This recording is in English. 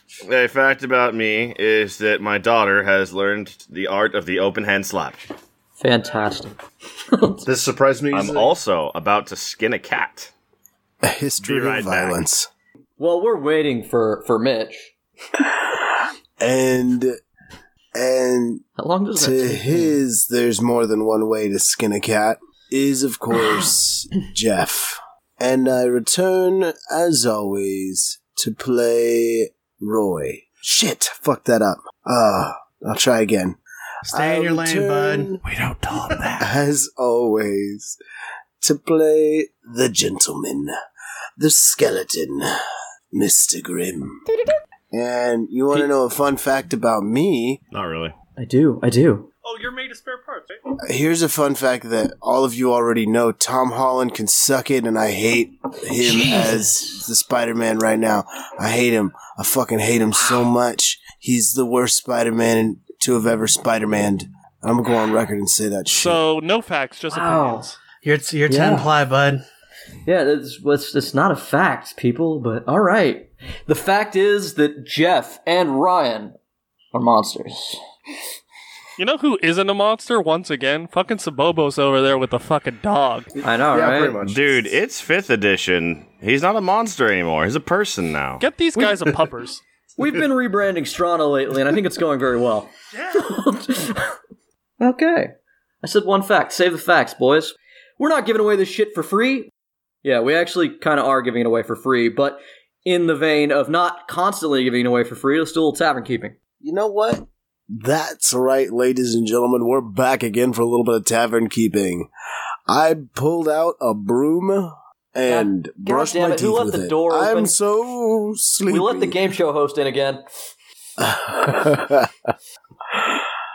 a fact about me is that my daughter has learned the art of the open hand slap. Fantastic. this surprised me. I'm easily. also about to skin a cat. A history Be right of back. violence. Well, we're waiting for for Mitch. And and How long does to that take? his there's more than one way to skin a cat is of course Jeff. And I return as always to play Roy. Shit, fuck that up. Ah, I'll try again. stay in I your lane, return, bud. We don't tell him that. As always, to play the gentleman, the skeleton, Mr. Grimm. And you want to know a fun fact about me? Not really. I do. I do. Oh, you're made of spare parts, right? Here's a fun fact that all of you already know. Tom Holland can suck it, and I hate him as the Spider-Man right now. I hate him. I fucking hate him so much. He's the worst Spider-Man to have ever Spider-Maned. I'm gonna go on record and say that shit. So no facts, just Wow. opinions. You're you're Yeah. ten ply, bud. Yeah, that's that's it's not a fact, people. But all right, the fact is that Jeff and Ryan are monsters. You know who isn't a monster once again? Fucking Sabobo's over there with the fucking dog. I know, yeah, right? pretty much. Dude, it's fifth edition. He's not a monster anymore. He's a person now. Get these guys a puppers. We've been rebranding Strana lately, and I think it's going very well. okay. I said one fact. Save the facts, boys. We're not giving away this shit for free. Yeah, we actually kind of are giving it away for free, but in the vein of not constantly giving it away for free, let's do a little tavern keeping. You know what? That's right, ladies and gentlemen. We're back again for a little bit of tavern keeping. I pulled out a broom and brushed damn my it, teeth who let with the it. door I'm open? so sleepy. We let the game show host in again.